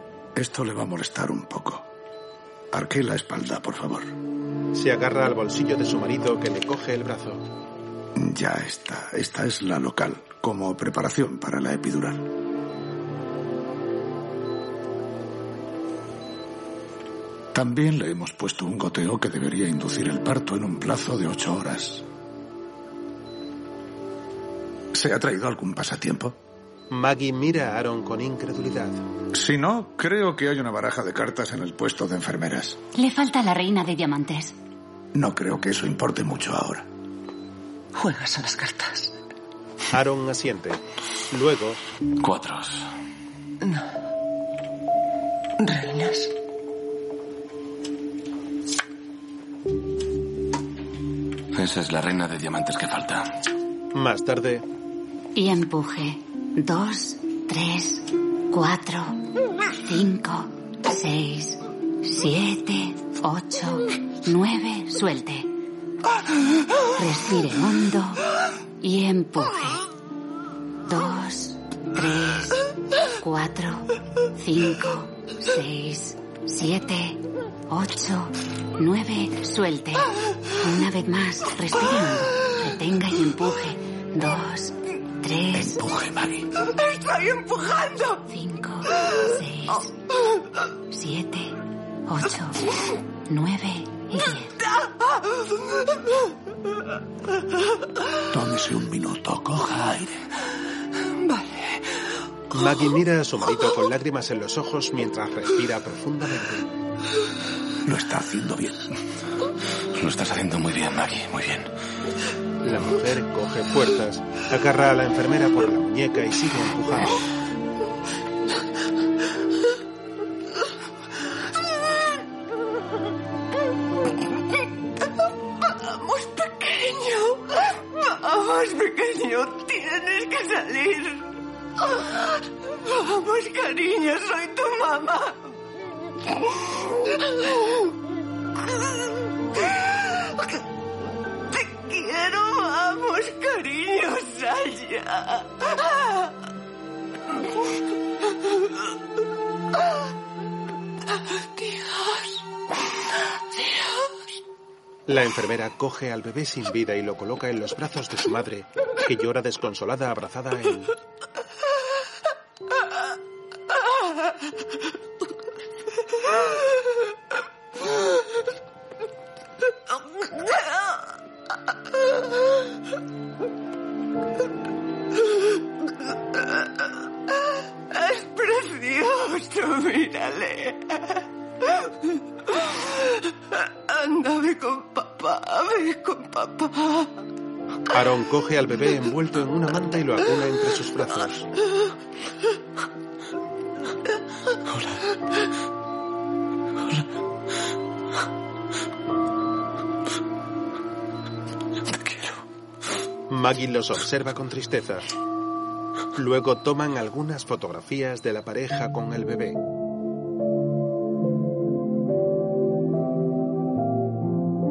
Esto le va a molestar un poco. Arqué la espalda, por favor. Se agarra al bolsillo de su marido que le coge el brazo. Ya está. Esta es la local, como preparación para la epidural. También le hemos puesto un goteo que debería inducir el parto en un plazo de ocho horas. ¿Se ha traído algún pasatiempo? Maggie mira a Aaron con incredulidad. Si no, creo que hay una baraja de cartas en el puesto de enfermeras. Le falta la reina de diamantes. No creo que eso importe mucho ahora. Juegas a las cartas. Aaron asiente. Luego. Cuatros. No. Reinas. Esa es la reina de diamantes que falta. Más tarde, Y empuje. Dos, tres, cuatro, cinco, seis, siete, ocho, nueve. Suelte. Respire hondo y empuje. Dos, tres, cuatro, cinco, seis, siete, ocho, nueve. Suelte. Una vez más, respire hondo. Retenga y empuje. Dos, tres. Empuje, Mari. ¡Estoy empujando! Cinco, seis, siete, ocho, nueve y diez. Tómese un minuto, coja aire. Maggie mira a su marido con lágrimas en los ojos mientras respira profundamente. Lo está haciendo bien. Lo estás haciendo muy bien, Maggie, muy bien. La mujer coge fuerzas, agarra a la enfermera por la muñeca y sigue empujando. Vamos, pequeño. Vamos, pequeño. Tienes que salir. Vamos, cariño. Soy tu mamá. Te quiero. Vamos, cariño. Sal ya. Dios. Dios. La enfermera coge al bebé sin vida y lo coloca en los brazos de su madre, que llora desconsolada abrazada a él. Es precioso, mírale. Anda, ve con papá, ve con papá. Aaron coge al bebé envuelto en una manta y lo acuna entre sus brazos. Maggie los observa con tristeza. Luego toman algunas fotografías de la pareja con el bebé.